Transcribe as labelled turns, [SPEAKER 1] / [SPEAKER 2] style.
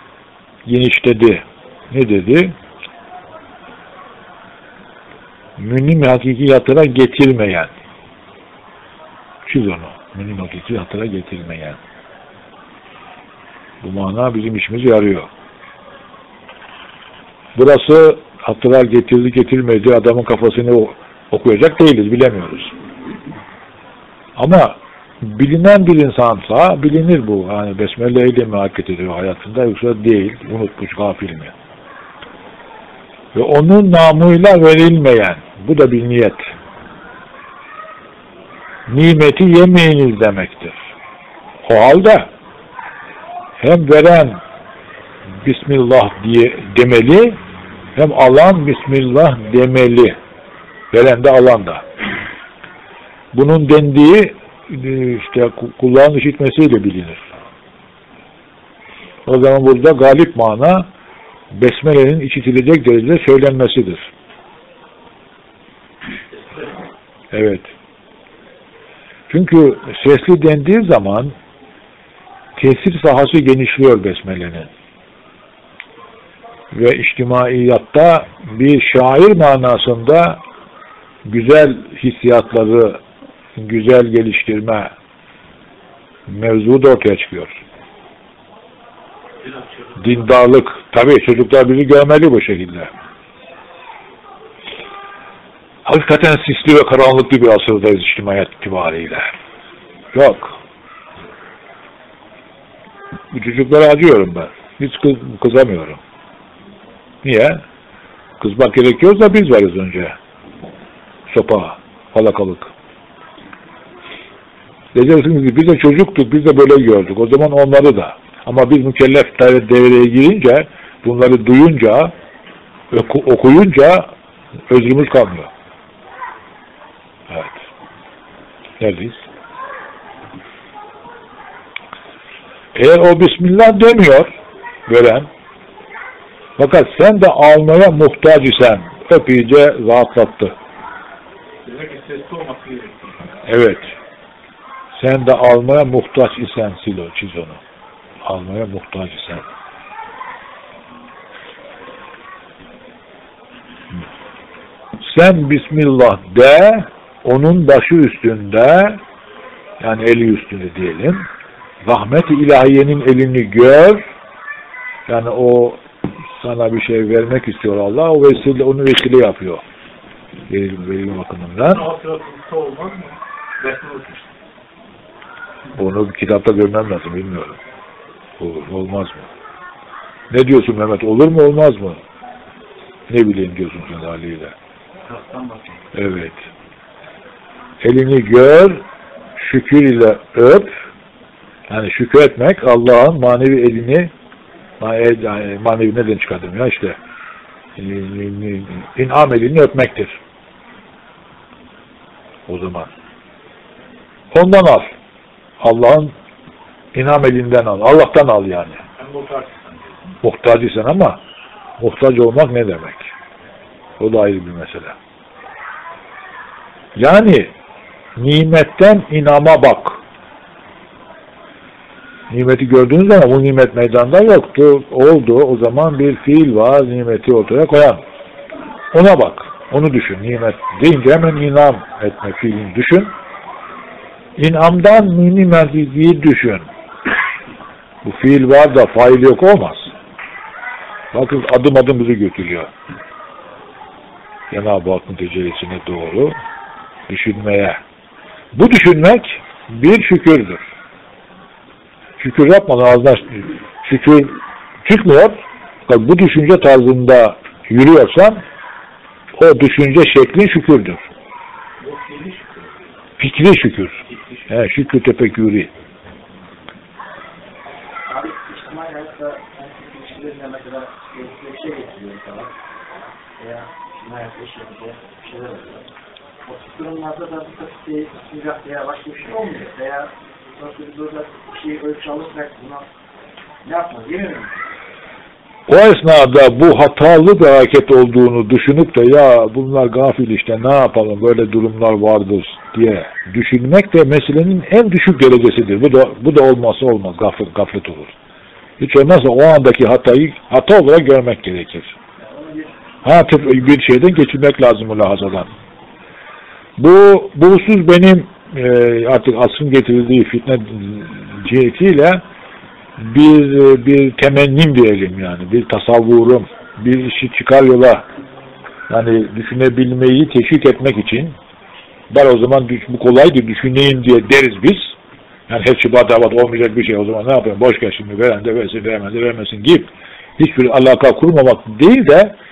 [SPEAKER 1] genişledi. Ne dedi? Münim hakiki hatıra getirmeyen. Çiz onu. Münim hakiki hatıra getirmeyen. Bu mana bizim işimize yarıyor. Burası hatıra getirdi getirmedi adamın kafasını okuyacak değiliz bilemiyoruz. Ama bilinen bir insansa bilinir bu. Yani besmele ile mi hareket ediyor hayatında yoksa değil. Unutmuş gafil mi? Ve onun namıyla verilmeyen bu da bir niyet. Nimeti yemeyiniz demektir. O halde hem veren Bismillah diye demeli hem alan Bismillah demeli. Veren de alan da. Bunun dendiği işte kulağın işitmesiyle bilinir. O zaman burada galip mana besmelenin işitilecek derecede söylenmesidir. Evet. Çünkü sesli dendiği zaman tesir sahası genişliyor besmelenin. Ve içtimaiyatta bir şair manasında güzel hissiyatları güzel geliştirme mevzu da ortaya çıkıyor. Dindarlık. Tabii çocuklar bizi görmeli bu şekilde. Hakikaten sisli ve karanlıklı bir asırdayız içtimaiyet itibariyle. Yok. Bu çocuklara acıyorum ben. Hiç kız, kızamıyorum. Niye? Kızmak gerekiyorsa biz varız önce. Sopa, falakalık. Diyeceksiniz ki biz de çocuktuk, biz de böyle gördük. O zaman onları da. Ama biz mükellef devreye girince, bunları duyunca, oku, okuyunca özrümüz kalmıyor. Evet. Neredeyiz? Eğer o Bismillah demiyor, veren, fakat sen de almaya muhtaç isen, rahatlattı.
[SPEAKER 2] Sesli olması gerekiyor.
[SPEAKER 1] Evet. Sen de almaya muhtaç isen sil o, çiz onu. Almaya muhtaç isen. Sen Bismillah de, onun başı üstünde, yani eli üstünde diyelim, rahmet-i ilahiyenin elini gör, yani o sana bir şey vermek istiyor Allah, o vesile, onu vesile yapıyor. Verilme, bakımından.
[SPEAKER 2] Hatıratlıkta olmaz mı?
[SPEAKER 1] Onu kitapta görmem lazım, bilmiyorum. Olur, olmaz mı? Ne diyorsun Mehmet, olur mu, olmaz mı? Ne bileyim diyorsun sen haliyle. Evet. Elini gör, şükür ile öp. Yani şükür etmek Allah'ın manevi elini yani manevi neden çıkardım ya işte inam elini öpmektir. O zaman. Ondan al. Allah'ın inam elinden al. Allah'tan al yani. Muhtacıysan ama muhtaç olmak ne demek? O da ayrı bir mesele. Yani nimetten inama bak. Nimeti gördüğünüz zaman bu nimet meydanda yoktu. Oldu. O zaman bir fiil var. Nimeti ortaya koyan. Ona bak. Onu düşün. Nimet deyince hemen inam etme fiilini düşün. İnamdan nimetliği düşün. Bu fiil var da fail yok olmaz. Bakın adım adım bizi götürüyor. Cenab-ı Hakk'ın tecellisine doğru düşünmeye. Bu düşünmek bir şükürdür. Şükür yapmadan ağzına şükür çıkmıyor. Bak bu düşünce tarzında yürüyorsan o düşünce şeklin şükürdür. Fikri şükür. He, şükür tefekkürü.
[SPEAKER 3] Abi içtimai hayatta ilişkilerinde mesela bir şey getiriyor falan. Veya içtimai hayatta iş yapınca bir şeyler oluyor. O durumlarda da bu tabii bismillah veya başka bir şey olmuyor. Veya nasıl bir durumda bir şeyi ölçü alırsak buna Ne yapmaz? Yemin ederim.
[SPEAKER 1] O esnada bu hatalı bir hareket olduğunu düşünüp de ya bunlar gafil işte ne yapalım böyle durumlar vardır diye düşünmek de meselenin en düşük derecesidir. Bu da, bu da olmazsa olmaz. Gaflet, gaflet olur. Hiç olmazsa o andaki hatayı hata olarak görmek gerekir. Ha bir şeyden geçirmek lazım mülahazadan. Bu, bu husus benim e, artık asrın getirildiği fitne cihetiyle bir bir temennim diyelim yani bir tasavvurum bir işi çıkar yola yani düşünebilmeyi teşvik etmek için ben o zaman bu kolaydır düşüneyim diye deriz biz yani hepsi batabat olmayacak bir şey o zaman ne yapayım boş ver şimdi veren de versin vermez de vermesin gibi hiçbir alaka kurmamak değil de